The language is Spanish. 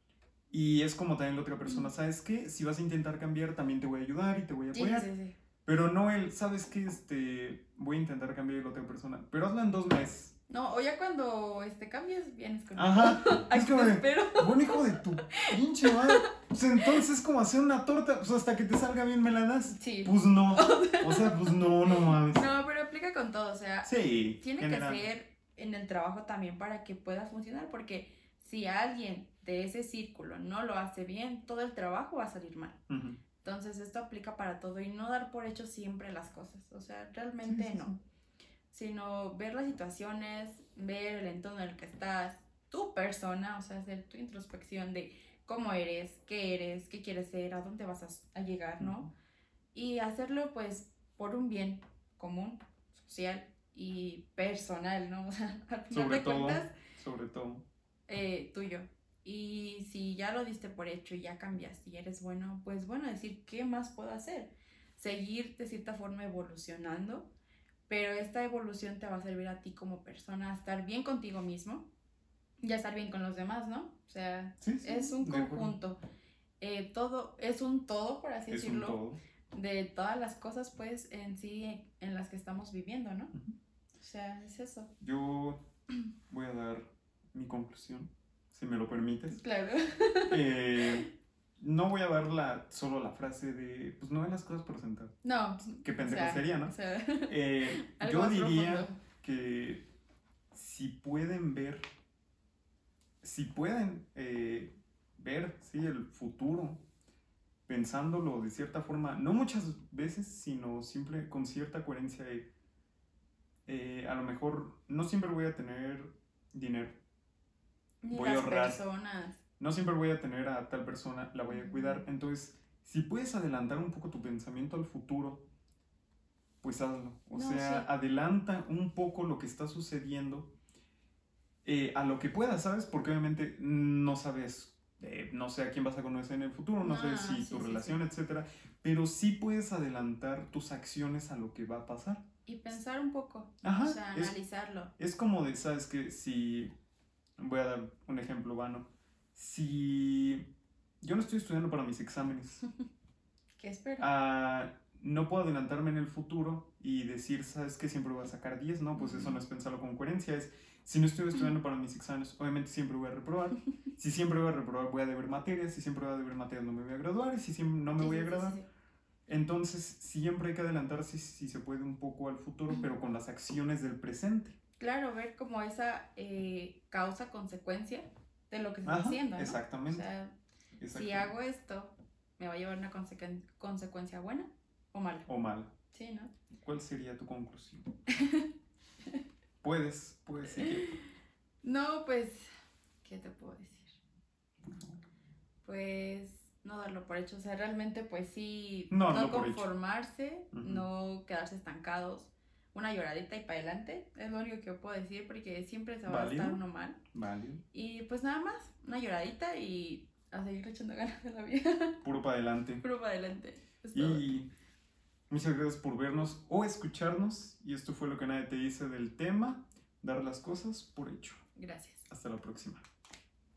Y es como también la otra persona, ¿sabes qué? Si vas a intentar cambiar, también te voy a ayudar y te voy a apoyar. Sí, sí, sí. Pero no el, ¿sabes qué? Este, voy a intentar cambiar la otra persona. Pero hazlo en dos meses. No, o ya cuando este, cambies, vienes con Ajá. es como de, buen hijo de tu pinche madre. Pues entonces, como hacer una torta, pues hasta que te salga bien me la das. Sí. Pues no. O sea, pues no, no mames. No, pero aplica con todo, o sea. Sí. Tiene que ser en el trabajo también para que pueda funcionar, porque si alguien de ese círculo no lo hace bien, todo el trabajo va a salir mal. Entonces esto aplica para todo y no dar por hecho siempre las cosas, o sea, realmente no, sino ver las situaciones, ver el entorno en el que estás, tu persona, o sea, hacer tu introspección de cómo eres, qué eres, qué quieres ser, a dónde vas a, llegar, ¿no? Y hacerlo pues por un bien común, social y personal, ¿no? O sea, al final sobre de todo, cuentas, sobre todo. Eh, tuyo. Y si ya lo diste por hecho y ya cambiaste y eres bueno, pues bueno, decir, ¿qué más puedo hacer? Seguir de cierta forma evolucionando, pero esta evolución te va a servir a ti como persona a estar bien contigo mismo y a estar bien con los demás, ¿no? O sea, es un conjunto. Eh, todo, es un todo, por así decirlo, de todas las cosas, pues, en sí, en las que estamos viviendo, ¿no? O sea, es eso. Yo voy a dar mi conclusión si me lo permites. Claro. Eh, no voy a dar la, solo la frase de, pues no ven las cosas por sentado. No. Qué pendejo sería, ¿no? Eh, yo diría que si pueden ver, si pueden eh, ver, sí, el futuro, pensándolo de cierta forma, no muchas veces, sino simple, con cierta coherencia a lo mejor no siempre voy a tener dinero voy a ahorrar. No siempre voy a tener a tal persona, la voy a cuidar. Entonces, si puedes adelantar un poco tu pensamiento al futuro, pues hazlo. O sea, adelanta un poco lo que está sucediendo eh, a lo que puedas, ¿sabes? Porque obviamente no sabes, eh, no sé a quién vas a conocer en el futuro, no sé ah, si tu relación, etcétera, pero sí puedes adelantar tus acciones a lo que va a pasar. Y pensar un poco, o sea, analizarlo. Es como de, ¿sabes? Que si Voy a dar un ejemplo vano. Si yo no estoy estudiando para mis exámenes, ¿qué espero? Ah, no puedo adelantarme en el futuro y decir, ¿sabes qué? Siempre voy a sacar 10, ¿no? Pues eso no es pensarlo con coherencia, es, si no estoy estudiando para mis exámenes, obviamente siempre voy a reprobar. Si siempre voy a reprobar, voy a deber materias. Si siempre voy a deber materias, no me voy a graduar. Y si siempre no me voy a graduar. Entonces, siempre hay que adelantarse si se puede un poco al futuro, pero con las acciones del presente. Claro, ver como esa eh, causa-consecuencia de lo que se está haciendo. ¿no? Exactamente. O sea, si hago esto, ¿me va a llevar una consecuencia buena o mala? O mala. Sí, ¿no? ¿Cuál sería tu conclusión? puedes, puedes seguir. No, pues, ¿qué te puedo decir? Pues no darlo por hecho, o sea, realmente pues sí, no, conformarse, no quedarse estancados, una lloradita y para adelante, es lo único que puedo decir porque siempre se va a estar uno mal. Vale. Y pues nada más, una lloradita y a seguir echando ganas de la vida. Puro para adelante. Puro para adelante. Y muchas gracias por vernos o escucharnos. Y esto fue lo que nadie te dice del tema, dar las cosas por hecho. Gracias. Hasta la próxima.